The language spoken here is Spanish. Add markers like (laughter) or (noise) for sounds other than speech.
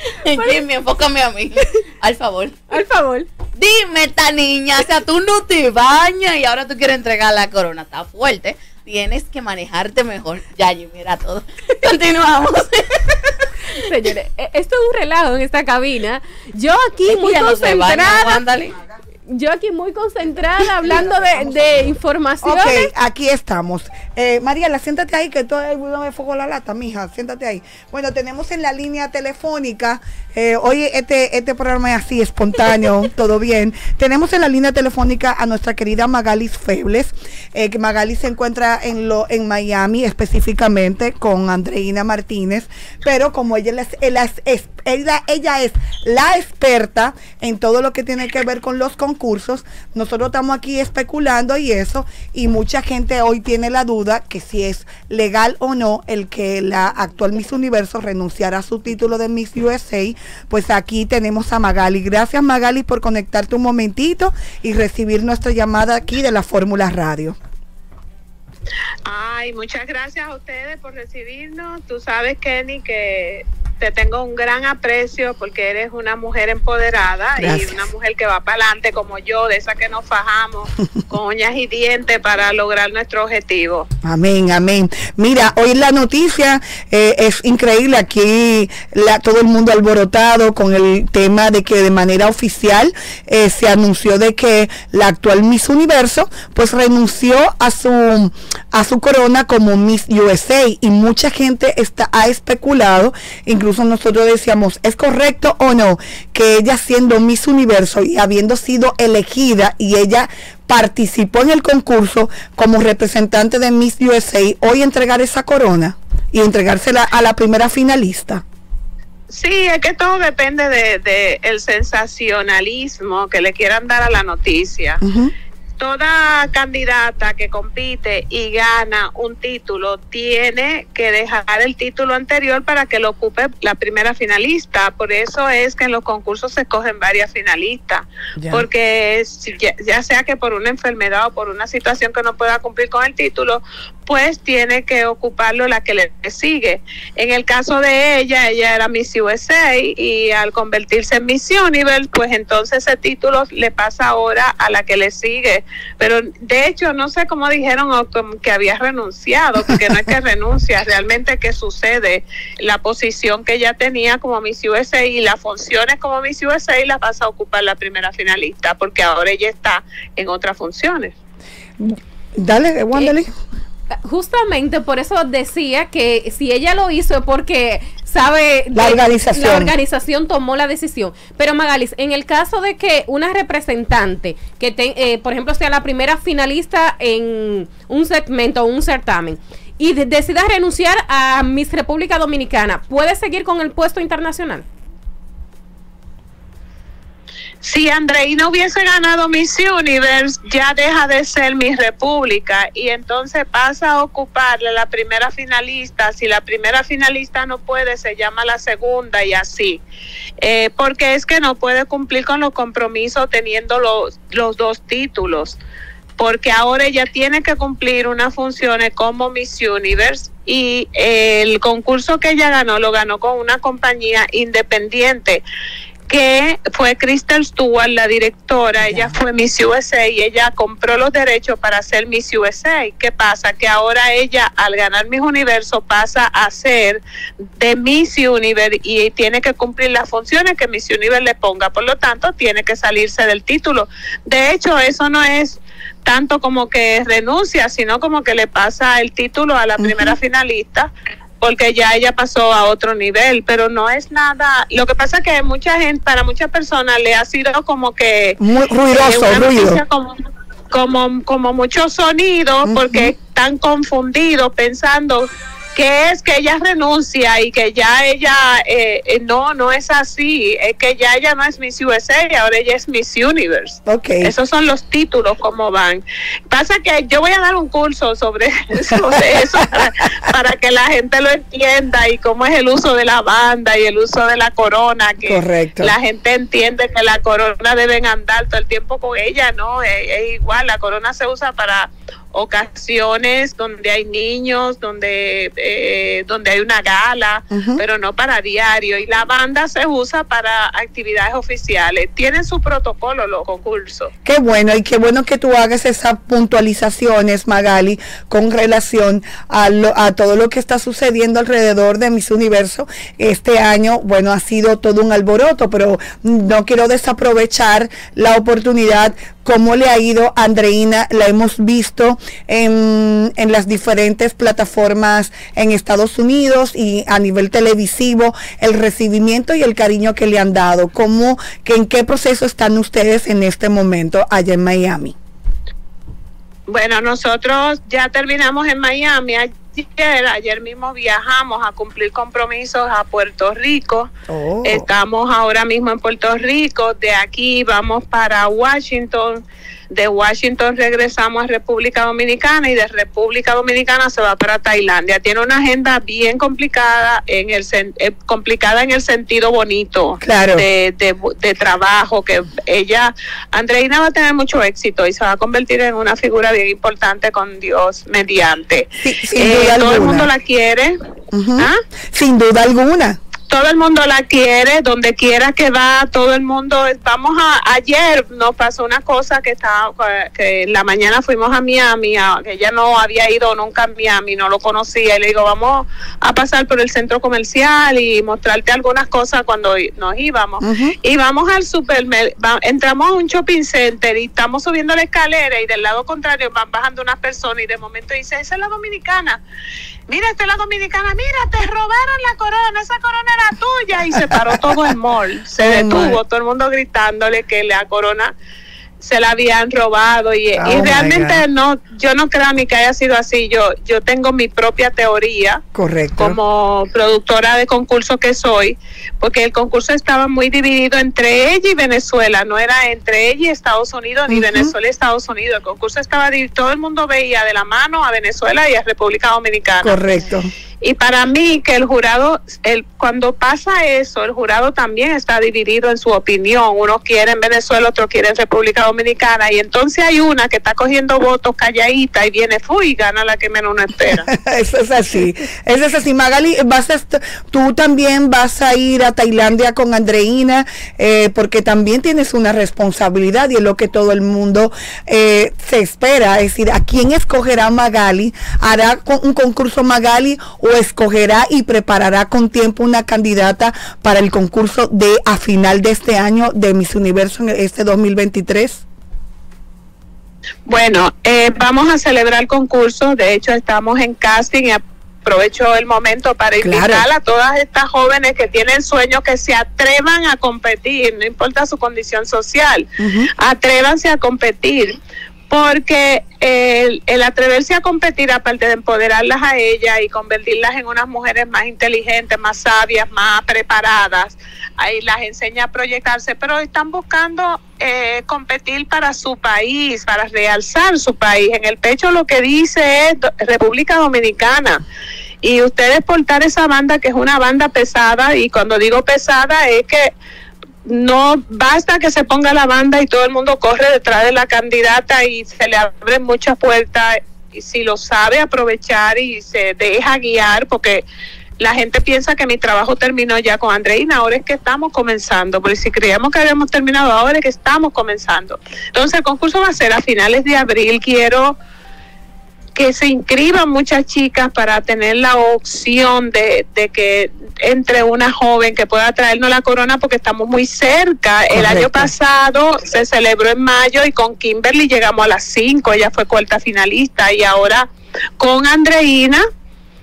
Jimmy, enfócame a mí, al favor. Al favor. Dime, esta niña, o sea, tú no te bañas y ahora tú quieres entregar la corona. Está fuerte. Tienes que manejarte mejor. Ya, Jimmy, mira todo. (laughs) Continuamos. Señores, e- esto es un relajo en esta cabina. Yo aquí Es muy ya no yo aquí muy concentrada hablando de, de informaciones. Ok, aquí estamos. Eh, Mariela, siéntate ahí que todo el mundo me foco la lata, mija. Siéntate ahí. Bueno, tenemos en la línea telefónica. eh, hoy este, este programa es así, espontáneo, (laughs) todo bien. Tenemos en la línea telefónica a nuestra querida Magalis Febles. eh, que Magalis se encuentra en, lo, en Miami específicamente con Andreina Martínez. Pero como ella es, ella es- ella, ella es la experta en todo lo que tiene que ver con los concursos, nosotros estamos aquí especulando y eso, y mucha gente hoy tiene la duda que si es legal o no el que la actual Miss Universo renunciara a su título de Miss USA, pues aquí tenemos a Magali. Gracias Magali por conectarte un momentito y recibir nuestra llamada aquí de la Fórmula Radio. Ay, muchas gracias a ustedes por recibirnos. Tú sabes, Kenny, que te tengo un gran aprecio porque eres una mujer empoderada Gracias. y una mujer que va para adelante como yo, de esa que nos fajamos (laughs) con uñas y dientes para lograr nuestro objetivo. Amén, amén. Mira, hoy la noticia eh, es increíble. Aquí la, todo el mundo alborotado con el tema de que de manera oficial eh, se anunció de que la actual Miss Universo pues renunció a su a su corona como Miss USA y mucha gente está ha especulado, incluso nosotros decíamos, ¿es correcto o no que ella siendo Miss Universo y habiendo sido elegida y ella participó en el concurso como representante de Miss USA, hoy entregar esa corona y entregársela a la primera finalista? Sí, es que todo depende de, de el sensacionalismo que le quieran dar a la noticia. Toda candidata que compite y gana un título tiene que dejar el título anterior para que lo ocupe la primera finalista. Por eso es que en los concursos se escogen varias finalistas. Ya. Porque ya, ya sea que por una enfermedad o por una situación que no pueda cumplir con el título, pues tiene que ocuparlo la que le sigue. En el caso de ella, ella era Miss USA y al convertirse en Miss Universe, pues entonces ese título le pasa ahora a la que le sigue. Pero de hecho, no sé cómo dijeron que había renunciado, porque no es que (laughs) renuncia, realmente que sucede. La posición que ella tenía como Miss USA y las funciones como Miss USA las pasa a ocupar la primera finalista, porque ahora ella está en otras funciones. Dale, Wanderly. Justamente por eso decía que si ella lo hizo es porque sabe La organización. la organización tomó la decisión. Pero Magalis, en el caso de que una representante que te- eh, por ejemplo sea la primera finalista en un segmento o un certamen y de- decida renunciar a Miss República Dominicana, ¿puede seguir con el puesto internacional? Si Andreina hubiese ganado Miss Universe, ya deja de ser Miss República y entonces pasa a ocuparle la primera finalista. Si la primera finalista no puede, se llama la segunda y así. Eh, porque es que no puede cumplir con los compromisos teniendo los, los dos títulos. Porque ahora ella tiene que cumplir unas funciones como Miss Universe y el concurso que ella ganó lo ganó con una compañía independiente que fue Crystal Stewart, la directora, ella fue Miss USA y ella compró los derechos para ser Miss USA. ¿Qué pasa? Que ahora ella, al ganar Miss Universo, pasa a ser de Miss Universe y tiene que cumplir las funciones que Miss Universe le ponga. Por lo tanto, tiene que salirse del título. De hecho, eso no es tanto como que renuncia, sino como que le pasa el título a la primera finalista porque ya ella pasó a otro nivel, pero no es nada. Lo que pasa es que mucha gente, para muchas personas le ha sido como que Muy eh, ruidoso, una ruido. como, como, como mucho sonido, porque están confundidos pensando que es que ella renuncia y que ya ella, eh, eh, no, no es así, es que ya ella no es Miss USA, ahora ella es Miss Universe. Ok. Esos son los títulos como van. Pasa que yo voy a dar un curso sobre, (laughs) sobre eso para, para que la gente lo entienda y cómo es el uso de la banda y el uso de la corona, que Correcto. la gente entiende que la corona deben andar todo el tiempo con ella, ¿no? Es, es igual, la corona se usa para ocasiones donde hay niños, donde eh, donde hay una gala, pero no para diario. Y la banda se usa para actividades oficiales. Tienen su protocolo los concursos. Qué bueno, y qué bueno que tú hagas esas puntualizaciones, Magali, con relación a, lo- a todo lo que está sucediendo alrededor de Miss Universo. Este año, bueno, ha sido todo un alboroto, pero no quiero desaprovechar la oportunidad. Cómo le ha ido a Andreina, la hemos visto en, en las diferentes plataformas en Estados Unidos y a nivel televisivo, el recibimiento y el cariño que le han dado. ¿Cómo, que en qué proceso están ustedes en este momento allá en Miami? Bueno, nosotros ya terminamos en Miami ayer, ayer mismo viajamos a cumplir compromisos a Puerto Rico. Oh. Estamos ahora mismo en Puerto Rico, de aquí vamos para Washington, de Washington regresamos a República Dominicana y de República Dominicana se va para Tailandia. Tiene una agenda bien complicada en el eh, complicada en el sentido bonito Claro. de, de, de trabajo que ella Andreina va a tener mucho éxito y se va a convertir en una figura bien importante con Dios mediante. Sí, sin Eh, todo el mundo la quiere. ¿Ah? Sin duda alguna. Todo el mundo la quiere, donde quiera que va, todo el mundo, vamos a, ayer nos pasó una cosa que estaba, que en la mañana fuimos a Miami, que ella no había ido nunca a Miami, no lo conocía, y le digo, vamos a pasar por el centro comercial y mostrarte algunas cosas cuando nos íbamos. Y vamos al supermercado, entramos a un shopping center y estamos subiendo la escalera y del lado contrario van bajando unas personas y de momento dice, esa es la dominicana mira, esta es la dominicana, mira, te robaron la corona, esa corona tuya. Y se paró todo el mall, (laughs) se detuvo, todo el mundo gritándole que la corona se la habían robado y, oh realmente no yo no creo ni que haya sido así. Yo yo tengo mi propia teoría correcto. como productora de concurso que soy porque el concurso estaba muy dividido entre ella y Venezuela no era entre ella y Estados Unidos ni Venezuela y Estados Unidos. El concurso estaba dividido todo el mundo veía de la mano a Venezuela y a República Dominicana. Correcto y para mí que el jurado, el, cuando pasa eso, el jurado también está dividido en su opinión. Uno quiere en Venezuela, otro quiere en República Dominicana. Y entonces hay una que está cogiendo votos calladita y viene, fui, y gana la que menos uno espera. (laughs) eso es así. Eso es así. Magali, vas tú también vas a ir a Tailandia con Andreina, eh, porque también tienes una responsabilidad y es lo que todo el mundo eh, se espera. Es decir, ¿a quién escogerá Magali? ¿Hará un concurso Magali? Escogerá y preparará con tiempo una candidata para el concurso de a final de este año de Miss Universo en este 2023? Bueno, eh, vamos a celebrar el concurso. De hecho, estamos en casting y aprovecho el momento para invitar a todas estas jóvenes que tienen sueños que se atrevan a competir, no importa su condición social, atrévanse a competir porque el, el, atreverse a competir, aparte de empoderarlas a ellas y convertirlas en unas mujeres más inteligentes, más sabias, más preparadas, ahí las enseña a proyectarse, pero están buscando eh, competir para su país, para realzar su país. En el pecho lo que dice es República Dominicana. Y ustedes portar esa banda, que es una banda pesada, y cuando digo pesada es que no basta que se ponga la banda y todo el mundo corre detrás de la candidata y se le abren muchas puertas. Y si lo sabe aprovechar y se deja guiar porque la gente piensa que mi trabajo terminó ya con Andreina, ahora es que estamos comenzando, porque si creíamos que habíamos terminado, ahora es que estamos comenzando. Entonces el concurso va a ser a finales de abril, quiero que se inscriban muchas chicas para tener la opción de, que entre una joven que pueda traernos la corona porque estamos muy cerca. El año pasado se celebró en mayo y con Kimberly llegamos a las 5, ella fue cuarta finalista y ahora con Andreina